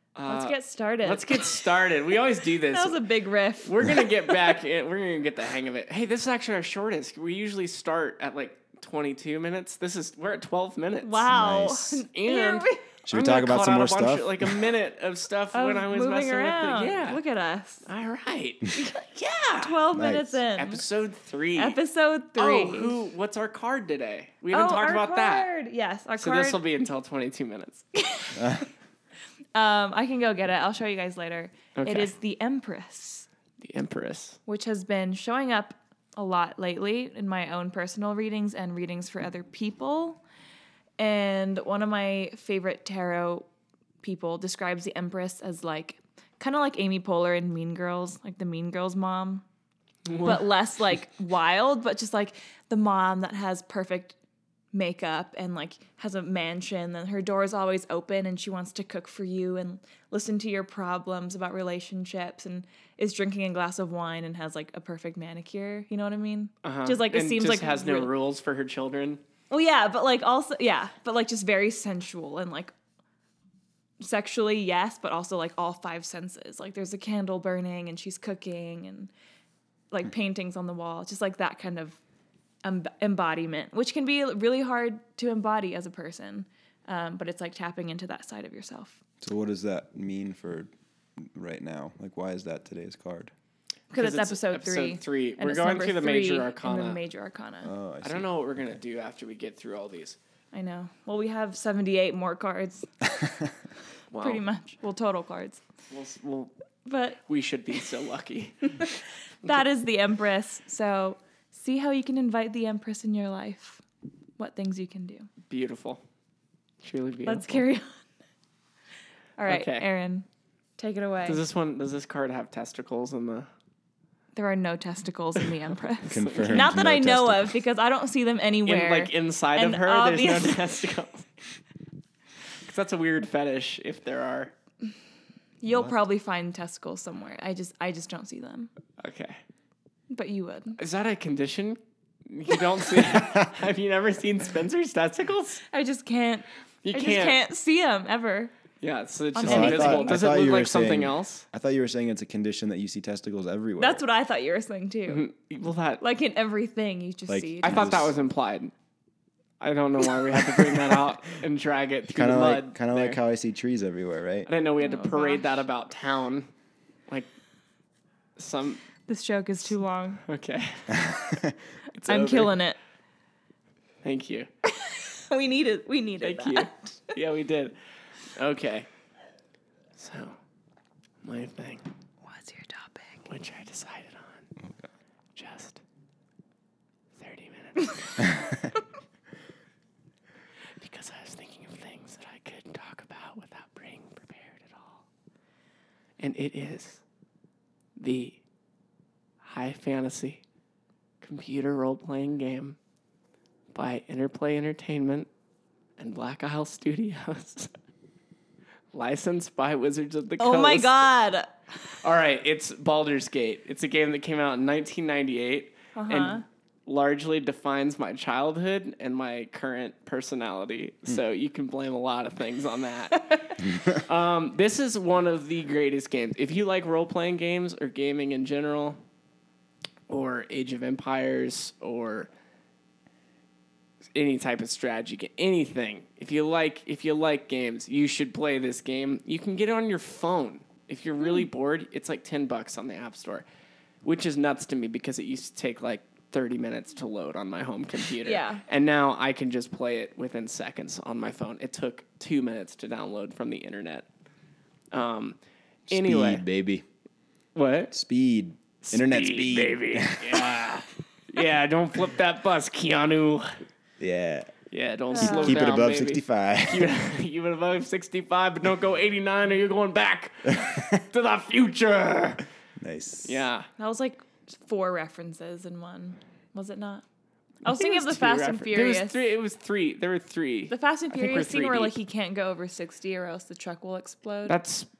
Let's get started. Uh, Let's get started. We always do this. That was a big riff. we're gonna get back in. We're gonna get the hang of it. Hey, this is actually our shortest. We usually start at like 22 minutes. This is we're at 12 minutes. Wow. Nice. And Should we I'm talk gonna about cut some out more a bunch stuff? Of, like a minute of stuff Of when I was moving messing around. with it. Yeah. Look at us. All right. yeah. 12 Nice. minutes in. Episode three. Episode three. Oh, who? What's our card today? We Oh, haven't talked our about that. card. Yes, our So card. this will be until 22 minutes. um, I can go get it. I'll show you guys later. It Okay. is the Empress, The Empress. which has been showing up a lot lately in my own personal readings and readings for other people. And one of my favorite tarot people describes the Empress as like kind of like Amy Poehler in Mean Girls, like the Mean Girls mom, Mm-hmm. but less like wild, but just like the mom that has perfect makeup and like has a mansion and her door is always open and she wants to cook for you and listen to your problems about relationships and is drinking a glass of wine and has like a perfect manicure you know what i mean Uh-huh. just like it And seems just like has no real- rules for her children. well, yeah, but like also, yeah, but like just very sensual and like sexually, yes, but also like all five senses. Like there's a candle burning and she's cooking and Mm. like paintings on the wall, just like that kind of em- embodiment, which can be really hard to embody as a person. Um, but it's like tapping into that side of yourself So what does that mean for right now? Like why is that today's card? because it's, it's episode, episode three. three. and We're it's going number through the three major in arcana. Uh. The major arcana. Oh, I, I see. don't know what we're gonna do after we get through all these. I know. Well, we have seventy-eight more cards, Wow. pretty much. Well, total cards, We'll, s- we'll, but we should be so lucky. that is the Empress. So see how you can invite the Empress in your life. what things you can do. Beautiful. Truly beautiful. Let's carry on. All right, Okay. Aaron, take it away. Does this one? Does this card have testicles in the? there are no testicles in the Empress. Confirmed. Not that no I know testicles. of because I don't see them In, anywhere. like inside of an her, there's no obvious- testicles. 'Cause that's a weird fetish if there are. You'll probably find testicles somewhere. I just I just don't see them. Okay. But you would. Is that a condition? You don't see. have you never seen Spencer's testicles? I just can't You I can't. just can't see them ever. Yeah, so it's On just any- Oh, I invisible. thought- I Does it thought look you were like something saying- else? I thought you were saying it's a condition that you see testicles everywhere. That's what I thought you were saying too. Well, that Like in everything you just Like- see. Mm-hmm. I thought that Jesus. was implied. I don't know why we had to bring that out and drag it through kind the of mud. like kind of there. like how I see trees everywhere, right? I didn't know we had to Oh, parade gosh. that about town. Like some this joke is too long. okay. It's I'm over. killing it. Thank you. We needed we needed Thank that. you. yeah, we did. Okay. So my thing, What's your topic? which I decided on just thirty minutes ago. because I was thinking of things that I could talk about without being prepared at all. And it is the high fantasy computer role playing game by Interplay Entertainment and Black Isle Studios. Licensed by Wizards of the Oh Coast. my god. All right, it's Baldur's Gate. It's a game that came out in 1998 Uh-huh. and largely defines my childhood and my current personality. So you can blame a lot of things on that. um, this is one of the greatest games. If you like role playing games or gaming in general, or Age of Empires, or any type of strategy game, anything. If you like if you like games, you should play this game. You can get it on your phone. If you're really bored, it's like 10 bucks on the App Store, which is nuts to me because it used to take like 30 minutes to load on my home computer. Yeah. And now I can just play it within seconds on my phone. It took 2 minutes to download from the internet. Um anyway, Speed, baby. what? Speed. Internet speed. baby. Yeah. yeah, don't flip that bus, Keanu. Yeah. Yeah, don't slow Keep down, it above baby. 65. you you would above 65, but don't go 89 or you're going back to the future. nice. Yeah. That was like four references in one. Was it not? I was thinking It of the was two Fast and refer- there was Furious. three- It was three. There were three. The Fast and I think we're Furious scene where 3D. like he can't go over sixty or else the truck will explode. That's.